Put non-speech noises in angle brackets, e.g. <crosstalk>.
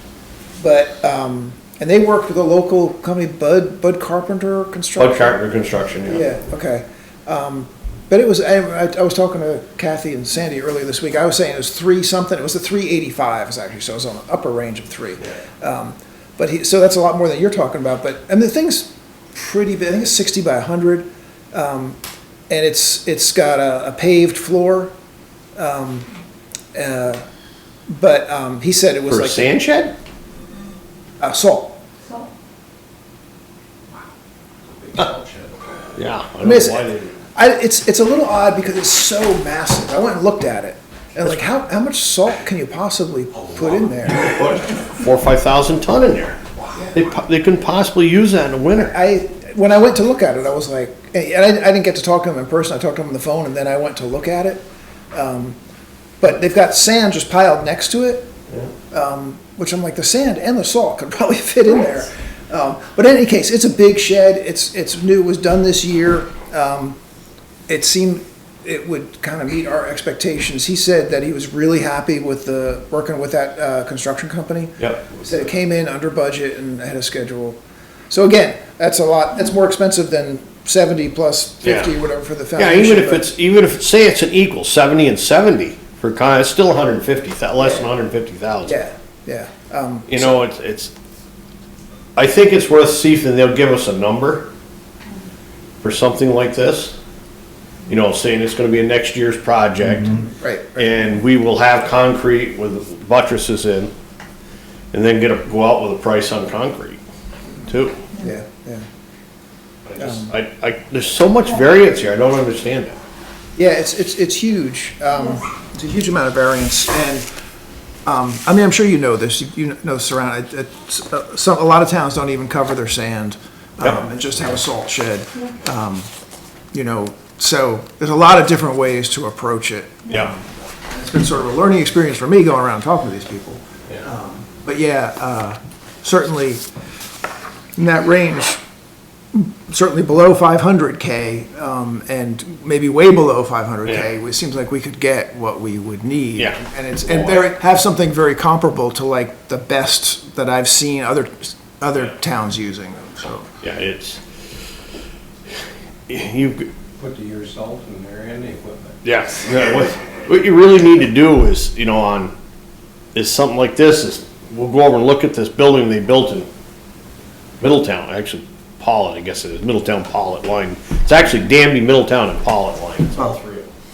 But, um, and they worked with a local company, Bud, Bud Carpenter Construction. Plug carpenter construction, yeah. Yeah, okay. Um, but it was, I, I- I was talking to Kathy and Sandy earlier this week. I was saying it was three something. It was the three eighty-five is actually, so it was on the upper range of three. Um, but he, so that's a lot more than you're talking about, but, and the thing's pretty big. I think it's sixty by hundred. Um, and it's, it's got a, a paved floor. Um, uh, but, um, he said it was For a like, sand shed? uh, salt. So, Yeah. I I don't mean, it's, know why they- I, it's, it's a little odd because it's so massive. I went and looked at it. And like, how, how much salt can you possibly put in there? Four, or five thousand ton in there. They, po- they couldn't possibly use that in the winter. I, when I went to look at it, I was like, and I, I didn't get to talk to him in person. I talked to him on the phone and then I went to look at it. Um, but they've got sand just piled next to it, um, which I'm like, the sand and the salt could <laughs> probably fit in there. Um, but in any case, it's a big shed. It's, it's new, it was done this year. Um, it seemed it would kind of meet our expectations. He said that he was really happy with the, working with that uh, construction company. Yep. Said it came in under budget and ahead of schedule. So again, that's a lot, that's more expensive than 70 plus 50, Yeah. whatever for the Yeah, foundation. even if but- it's, even if, say it's an equal, seventy and seventy for con, it's still a hundred and fifty thou, less than hundred and fifty thousand. Yeah, yeah. Um, You know, it's, it's, I think it's worth seeing, if they'll give us a number for something like this. You know, saying it's gonna be a next year's project, Right, right. and we will have concrete with buttresses in, and then get a, go out with a price on concrete, too. yeah, yeah. I just, I, I, there's so much variance here, I don't understand it. Yeah, it's, it's, it's huge. Um, it's a huge amount of variance and, um, I mean, I'm sure you know this, you- you know surround, it- it's, uh, some, a lot of towns don't even cover their sand. Um, Yep. and just have a salt shed. Um, you know, so there's a lot of different ways to approach it. Yeah. It's been sort of a learning experience for me going around talking to these people. Um, But yeah, uh, certainly in that range, certainly below 500K um, and maybe way below 500K, Yeah. it seems like we could get what we would need. Yeah. And it's, and very, have something very comparable to like the best that I've seen other, other towns using, so. Yeah, it's, you, put the year's salt in there and the equipment. yes, what, what you really need to do is, you know, on, is something like this, is we'll go over and look at this building they built in Middletown, actually, Pollitt, I guess it is, Middletown Pollitt line. It's actually Danby, Middletown, and Pollitt line. All three of them.